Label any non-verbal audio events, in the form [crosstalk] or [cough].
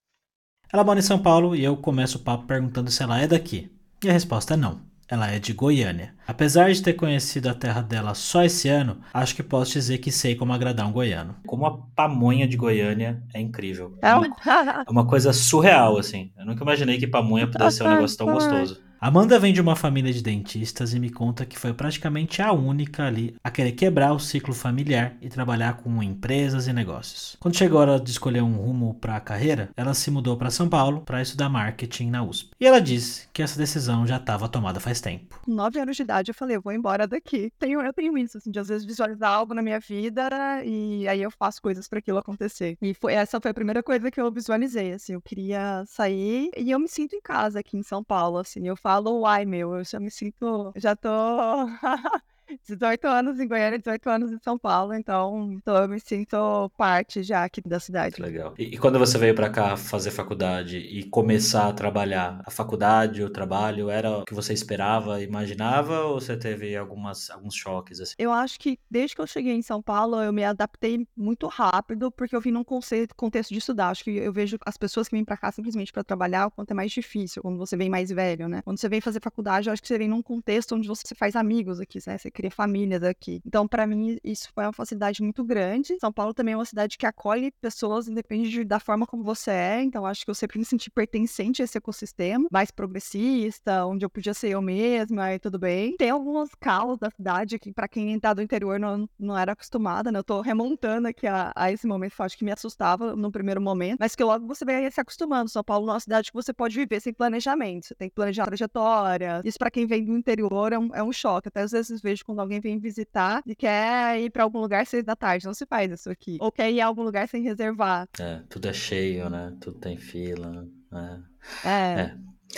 Ela mora em São Paulo e eu começo o papo perguntando se ela é daqui. E a resposta é não. Ela é de Goiânia. Apesar de ter conhecido a terra dela só esse ano, acho que posso dizer que sei como agradar um goiano. Como a pamonha de Goiânia é incrível. É uma, é uma coisa surreal, assim. Eu nunca imaginei que pamonha pudesse ser um negócio tão gostoso. Amanda vem de uma família de dentistas e me conta que foi praticamente a única ali a querer quebrar o ciclo familiar e trabalhar com empresas e negócios. Quando chegou a hora de escolher um rumo para a carreira, ela se mudou para São Paulo para estudar marketing na USP. E ela disse que essa decisão já estava tomada faz tempo. Com nove anos de idade, eu falei, eu vou embora daqui. Tenho, eu tenho isso, assim, de às vezes visualizar algo na minha vida e aí eu faço coisas para aquilo acontecer. E foi, essa foi a primeira coisa que eu visualizei, assim, eu queria sair e eu me sinto em casa aqui em São Paulo, assim, eu falo, uai, meu, eu já me sinto, já tô [laughs] 18 anos em Goiânia, 18 anos em São Paulo, então, então eu me sinto parte já aqui da cidade. Legal. E, e quando você veio para cá fazer faculdade e começar a trabalhar, a faculdade, o trabalho, era o que você esperava, imaginava, ou você teve algumas, alguns choques? Assim? Eu acho que desde que eu cheguei em São Paulo, eu me adaptei muito rápido, porque eu vim num conceito, contexto de estudar. Acho que eu vejo as pessoas que vêm para cá simplesmente para trabalhar, o quanto é mais difícil quando você vem mais velho, né? Quando você vem fazer faculdade, eu acho que você vem num contexto onde você faz amigos aqui, né? Você cria famílias aqui. Então, para mim, isso foi uma facilidade muito grande. São Paulo também é uma cidade que acolhe pessoas, independente da forma como você é. Então, acho que eu sempre me senti pertencente a esse ecossistema, mais progressista, onde eu podia ser eu mesma e tudo bem. Tem algumas calas da cidade que, para quem tá do interior, não, não era acostumada, né? Eu tô remontando aqui a, a esse momento acho que me assustava no primeiro momento, mas que logo você vai se acostumando. São Paulo é uma cidade que você pode viver sem planejamento. Você tem que planejar a trajetória. Isso, para quem vem do interior, é um, é um choque. Até às vezes vejo quando alguém vem visitar e quer ir para algum lugar seis da tarde. Não se faz isso aqui. Ou quer ir a algum lugar sem reservar. É, tudo é cheio, né? Tudo tem fila. Né? É. é.